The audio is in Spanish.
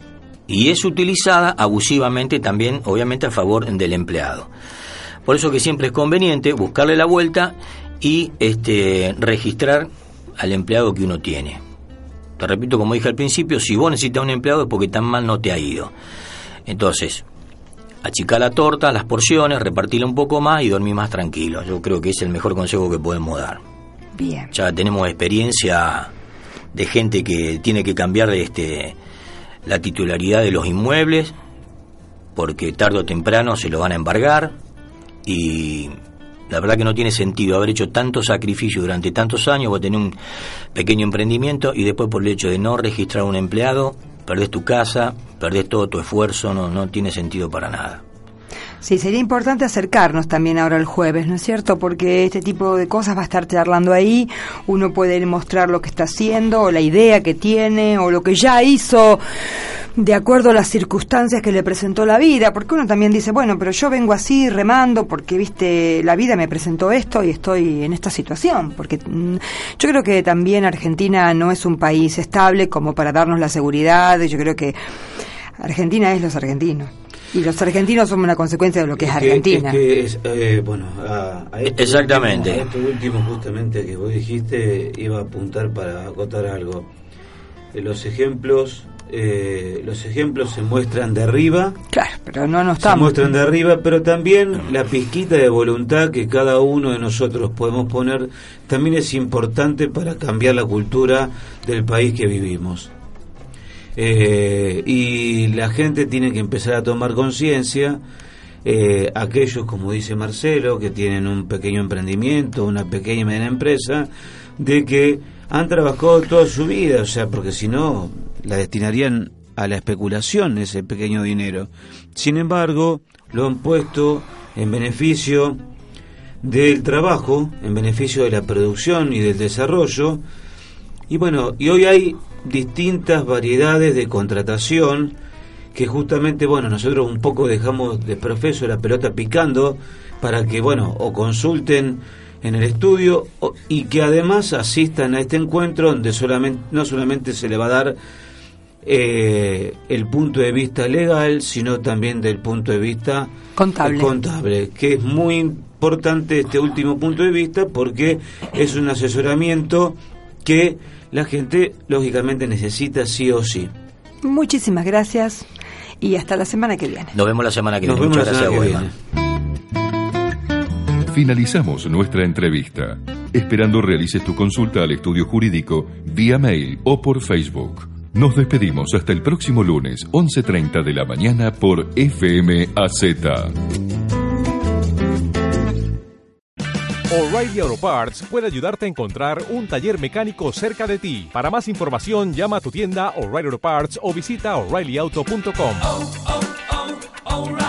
y es utilizada abusivamente también, obviamente, a favor del empleado. Por eso que siempre es conveniente buscarle la vuelta y este, registrar al empleado que uno tiene. Te repito, como dije al principio, si vos necesitas un empleado es porque tan mal no te ha ido. Entonces, achicar la torta, las porciones, repartirla un poco más y dormir más tranquilo. Yo creo que es el mejor consejo que podemos dar Bien. ya tenemos experiencia de gente que tiene que cambiar este la titularidad de los inmuebles porque tarde o temprano se lo van a embargar y la verdad que no tiene sentido haber hecho tanto sacrificio durante tantos años, vos tenés un pequeño emprendimiento y después por el hecho de no registrar un empleado, perdés tu casa, perdés todo tu esfuerzo, no, no tiene sentido para nada. Sí, sería importante acercarnos también ahora el jueves, ¿no es cierto? Porque este tipo de cosas va a estar charlando ahí, uno puede mostrar lo que está haciendo, o la idea que tiene, o lo que ya hizo, de acuerdo a las circunstancias que le presentó la vida, porque uno también dice, bueno, pero yo vengo así remando porque, viste, la vida me presentó esto y estoy en esta situación, porque mm, yo creo que también Argentina no es un país estable como para darnos la seguridad, yo creo que Argentina es los argentinos. Y los argentinos somos una consecuencia de lo que es, que- Argentina. es que es, eh, bueno, a, a esto Exactamente. último- a esto último justamente que vos dijiste iba a apuntar para acotar algo. Eh, los ejemplos, eh, los ejemplos se muestran de arriba, Claro, pero no nos se estamos. muestran de arriba, pero también la pizquita de voluntad que cada uno de nosotros podemos poner también es importante para cambiar la cultura del país que vivimos. Eh, y la gente tiene que empezar a tomar conciencia, eh, aquellos, como dice Marcelo, que tienen un pequeño emprendimiento, una pequeña y mediana empresa, de que han trabajado toda su vida, o sea, porque si no, la destinarían a la especulación ese pequeño dinero. Sin embargo, lo han puesto en beneficio del trabajo, en beneficio de la producción y del desarrollo, y bueno, y hoy hay distintas variedades de contratación que justamente, bueno, nosotros un poco dejamos de profeso la pelota picando para que, bueno, o consulten en el estudio y que además asistan a este encuentro donde solamente, no solamente se le va a dar eh, el punto de vista legal, sino también del punto de vista Contable. contable, que es muy importante este último punto de vista porque es un asesoramiento que la gente lógicamente necesita sí o sí. Muchísimas gracias y hasta la semana que viene. Nos vemos la semana que Nos viene. vemos la Muchas gracias, viene. Finalizamos nuestra entrevista, esperando realices tu consulta al estudio jurídico vía mail o por Facebook. Nos despedimos hasta el próximo lunes, 11.30 de la mañana por FMAZ. O'Reilly Auto Parts puede ayudarte a encontrar un taller mecánico cerca de ti. Para más información, llama a tu tienda O'Reilly Auto Parts o visita oreillyauto.com. oh, oh,